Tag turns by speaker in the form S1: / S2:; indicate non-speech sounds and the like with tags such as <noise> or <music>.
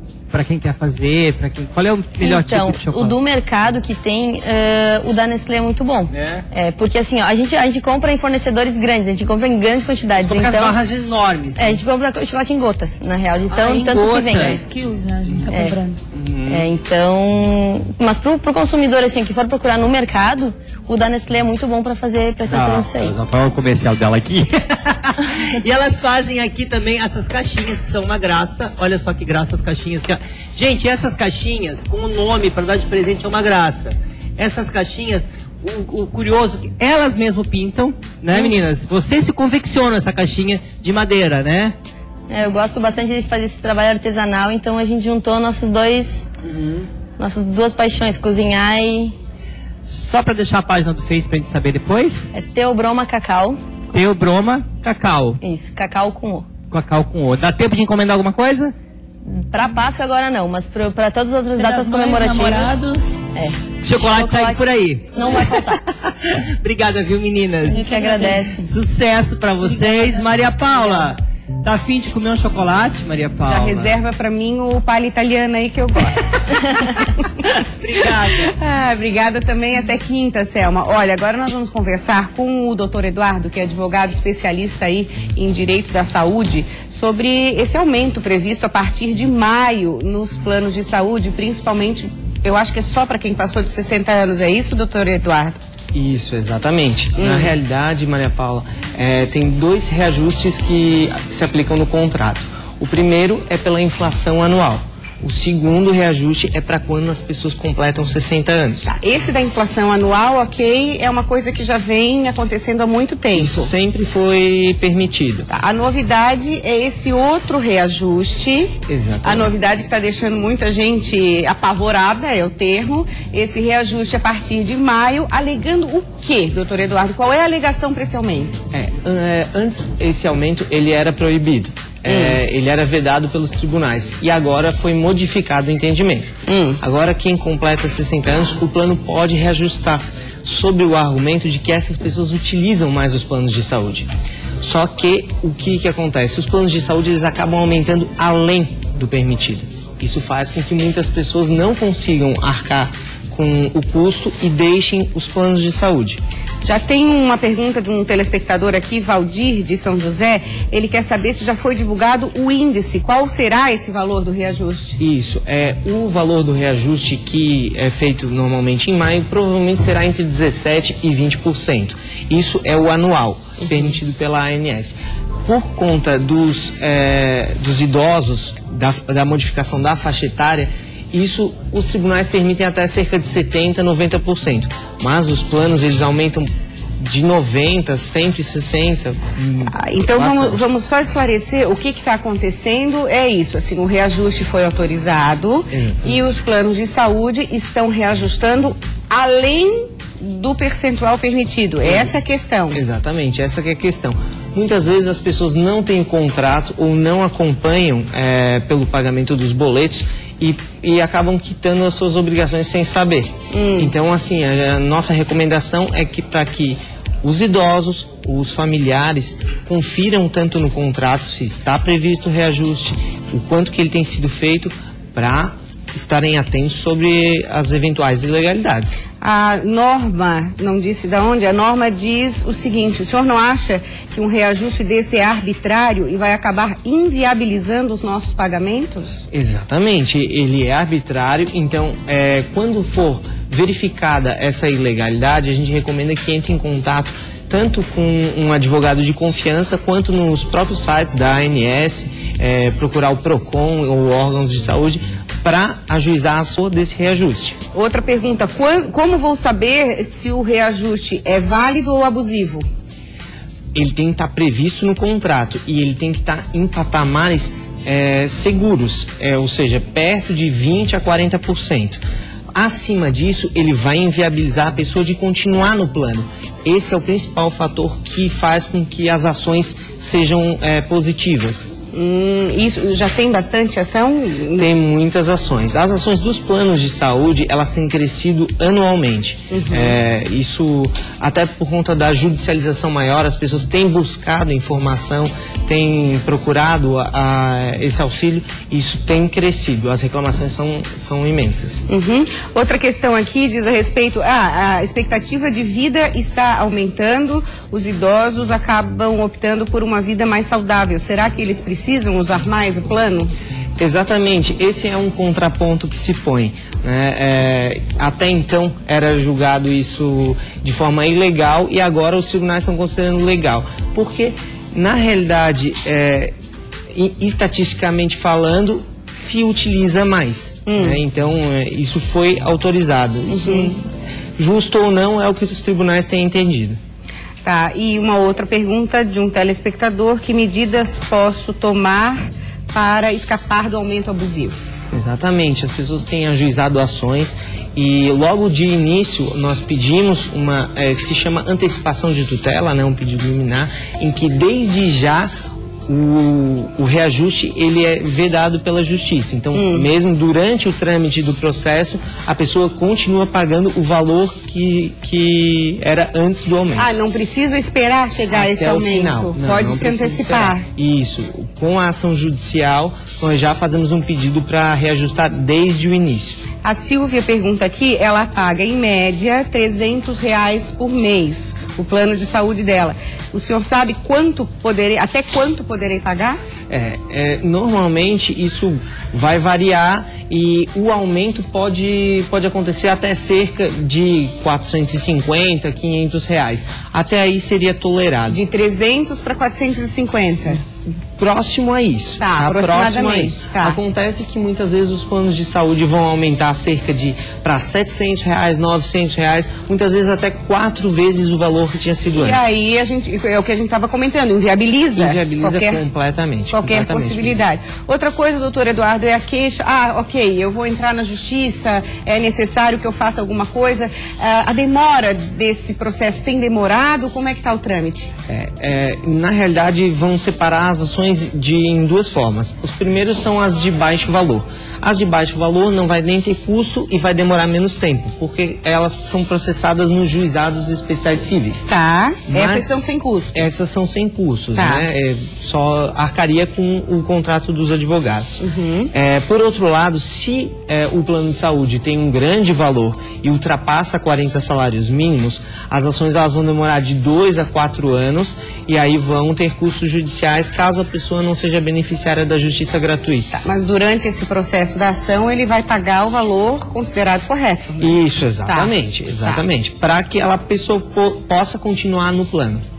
S1: Pra quem quer fazer, para quem. Qual é o melhor
S2: então,
S1: tipo de
S2: o
S1: chocolate?
S2: do mercado que tem, eh, o da Nestlé é muito bom.
S1: É?
S2: É, porque assim, ó, a gente, a gente compra em fornecedores grandes, a gente compra em grandes quantidades.
S1: Aquelas
S2: então,
S1: barras enormes.
S2: é, a gente compra chocolate em gotas, na real, de
S1: Ah,
S2: tanto que vem.
S1: gotas.
S3: 10 quilos, né? A gente tá
S2: É.
S3: comprando.
S2: É, então, mas pro, pro consumidor assim que for procurar no mercado, o da Nestlé é muito bom pra fazer, pra
S1: Ah,
S2: fazer isso aí.
S1: não foi o comercial dela aqui. <laughs> e elas fazem aqui também essas caixinhas que são uma graça. Olha só que graça as caixinhas. que- Gente, essas caixinhas com o nome para dar de presente é uma graça. Essas caixinhas, o, o curioso, que elas mesmo pintam, né, meninas? Vocês se confeccionam essa caixinha de madeira, né?
S2: É, eu gosto bastante de fazer esse trabalho artesanal, então a gente juntou nossos dois,
S1: Uhum.
S2: nossas duas paixões, cozinhar e
S1: Só para deixar a página do Face pra gente saber depois.
S2: é Teobroma Cacau.
S1: Teobroma Cacau.
S2: Isso, cacau com o.
S1: Cacau com O. Dá tempo de encomendar alguma coisa?
S2: Pra Páscoa agora não, mas pra todas as outras datas
S3: Mães,
S2: comemorativas.
S3: namorados.
S2: É.
S1: Chocolate, sai por aí.
S2: Não vai faltar. <laughs>
S1: Obrigada, viu, meninas?
S2: A gente agradece.
S1: Sucesso pra vocês. Maria Paula, tá afim de comer um chocolate, Maria Paula?
S4: Já reserva pra mim o palha italiana aí que eu gosto. <laughs>
S1: Obrigada.
S4: Ah, obrigada também. Até quinta, Selma. Olha, agora nós vamos conversar com o doutor Eduardo, que é advogado especialista aí em direito da saúde, sobre esse aumento previsto a partir de maio nos planos de saúde, principalmente, eu acho que é só para quem passou de 60 anos. É isso, doutor Eduardo?
S5: Isso, exatamente.
S4: Hum.
S5: Na realidade, Maria Paula, é, tem dois reajustes que se aplicam no contrato. O primeiro é pela inflação anual. O segundo reajuste é para quando as pessoas completam 60 anos.
S4: Tá, esse da inflação anual, ok, é uma coisa que já vem acontecendo há muito tempo.
S5: Isso sempre foi permitido.
S4: Tá, a novidade é esse outro reajuste.
S5: Exatamente.
S4: A novidade que está deixando muita gente apavorada, é o termo. Esse reajuste a partir de maio, alegando o quê, doutor Eduardo? Qual é a alegação para esse aumento?
S5: É, é, antes esse aumento ele era proibido. É, ele era vedado pelos tribunais e agora foi modificado o entendimento.
S4: Hum.
S5: Agora quem completa 60 anos, o plano pode reajustar sobre o argumento de que essas pessoas utilizam mais os planos de saúde. Só que o que, que acontece? Os planos de saúde eles acabam aumentando além do permitido. Isso faz com que muitas pessoas não consigam arcar com o custo e deixem os planos de saúde.
S4: Já tem uma pergunta de um telespectador aqui, Valdir, de São José. Ele quer saber se já foi divulgado o índice. Qual será esse valor do reajuste?
S5: Isso, é o valor do reajuste que é feito normalmente em maio, provavelmente será entre 17% e 20%. Isso é o anual, permitido pela ANS. Por conta dos, é, dos idosos, da, da modificação da faixa etária, isso os tribunais permitem até cerca de 70%, 90%. Mas os planos eles aumentam de 90, 160. hum,
S4: Ah, Então vamos, vamos só esclarecer o que está acontecendo. É isso, assim, o reajuste foi autorizado e os planos de saúde estão reajustando além do percentual permitido. Essa é a questão.
S5: Exatamente, essa que é a questão. Muitas vezes as pessoas não têm o contrato ou não acompanham é, pelo pagamento dos boletos e, e acabam quitando as suas obrigações sem saber. Então, assim, a, a nossa recomendação é que para que os idosos, os familiares, confiram tanto no contrato se está previsto o reajuste, o quanto que ele tem sido feito para estarem atentos sobre as eventuais ilegalidades.
S4: A norma, não disse de onde, a norma diz o seguinte: o senhor não acha que um reajuste desse é arbitrário e vai acabar inviabilizando os nossos pagamentos?
S5: Exatamente, ele é arbitrário, então é, quando for verificada essa ilegalidade, a gente recomenda que entre em contato tanto com um advogado de confiança quanto nos próprios sites da ANS, é, procurar o PROCON ou órgãos de saúde para ajuizar a sua desse reajuste.
S4: Outra pergunta: como vou saber se o reajuste é válido ou abusivo?
S5: ele tem que estar previsto no contrato e ele tem que estar em patamares é, seguros, é, ou seja, perto de 20% a 40%. Acima disso, ele vai inviabilizar a pessoa de continuar no plano. Esse é o principal fator que faz com que as ações sejam é, positivas.
S4: Hum, isso já tem bastante ação?
S5: Tem muitas ações. As ações dos planos de saúde, elas têm crescido anualmente. É, isso, até por conta da judicialização maior, as pessoas têm buscado informação, têm procurado a- a- esse auxílio, isso tem crescido. As reclamações são, são imensas.
S4: Uhum. Outra questão aqui diz a respeito, ah, a expectativa de vida está aumentando, os idosos acabam optando por uma vida mais saudável. Será que eles precisam usar mais o plano?
S5: Exatamente, esse é um contraponto que se põe. né? É, até então era julgado isso de forma ilegal e agora os tribunais estão considerando legal. Porque, na realidade, é, estatisticamente falando, se utiliza mais. né? Então, é, isso foi autorizado. Isso, justo ou não, é o que os tribunais têm entendido.
S4: Tá, e uma outra pergunta de um telespectador, que medidas posso tomar para escapar do aumento abusivo?
S5: Exatamente, as pessoas têm ajuizado ações e logo de início nós pedimos uma, eh, se chama antecipação de tutela, né, um pedido liminar, em que desde já o, o reajuste ele é vedado pela justiça. Então, mesmo durante o trâmite do processo, a pessoa continua pagando o valor que, que era antes do aumento.
S4: Ah, não precisa esperar chegar esse
S5: Até o
S4: aumento.
S5: final. Não,
S4: Pode
S5: não
S4: se antecipar.
S5: esperar. Isso. Com a ação judicial, nós já fazemos um pedido para reajustar desde o início.
S4: A Silvia pergunta aqui, ela paga em média 300 reais por mês, o plano de saúde dela. O senhor sabe quanto poderei, até quanto poderei pagar?
S5: É, é, normalmente isso vai variar e o aumento pode, pode acontecer até cerca de 450, 500 reais. Até aí seria tolerado.
S4: De 300 para 450.
S5: Próximo a isso.
S4: Tá,
S5: Próximo a isso.
S4: tá.
S5: Acontece que muitas vezes os planos de saúde vão aumentar cerca de para 700 reais, 900 reais, muitas vezes até quatro vezes o valor que tinha sido
S4: E
S5: antes.
S4: aí a gente, é o que a gente estava comentando, inviabiliza,
S5: Inviabiliza
S4: qualquer,
S5: completamente.
S4: qualquer
S5: completamente.
S4: possibilidade. Outra coisa, doutor Eduardo, é a queixa. Ah, ok, eu vou entrar na justiça, é necessário que eu faça alguma coisa. Ah, a demora desse processo tem demorado? Como é que está o trâmite?
S5: É, é, na realidade, vão separar as ações de, em duas formas. Os primeiros são as de baixo valor. As de baixo valor não vai nem ter custo e vai demorar menos tempo, porque elas são processadas nos juizados especiais cíveis.
S4: Tá.
S5: Mas-
S4: Essas são sem custo.
S5: Essas são sem custos,
S4: Tá.
S5: né? É, só arcaria com o contrato dos advogados.
S4: Uhum.
S5: É, por outro lado, se é, o plano de saúde tem um grande valor e ultrapassa 40 salários mínimos, as ações elas vão demorar de 2 a 4 anos e aí vão ter custos judiciais caso a pessoa não seja beneficiária da justiça gratuita.
S4: Mas durante esse processo da ação, ele vai pagar o valor considerado correto. né?
S5: Isso, exatamente,
S4: Tá.
S5: exatamente. Para que a pessoa po- possa continuar no plano.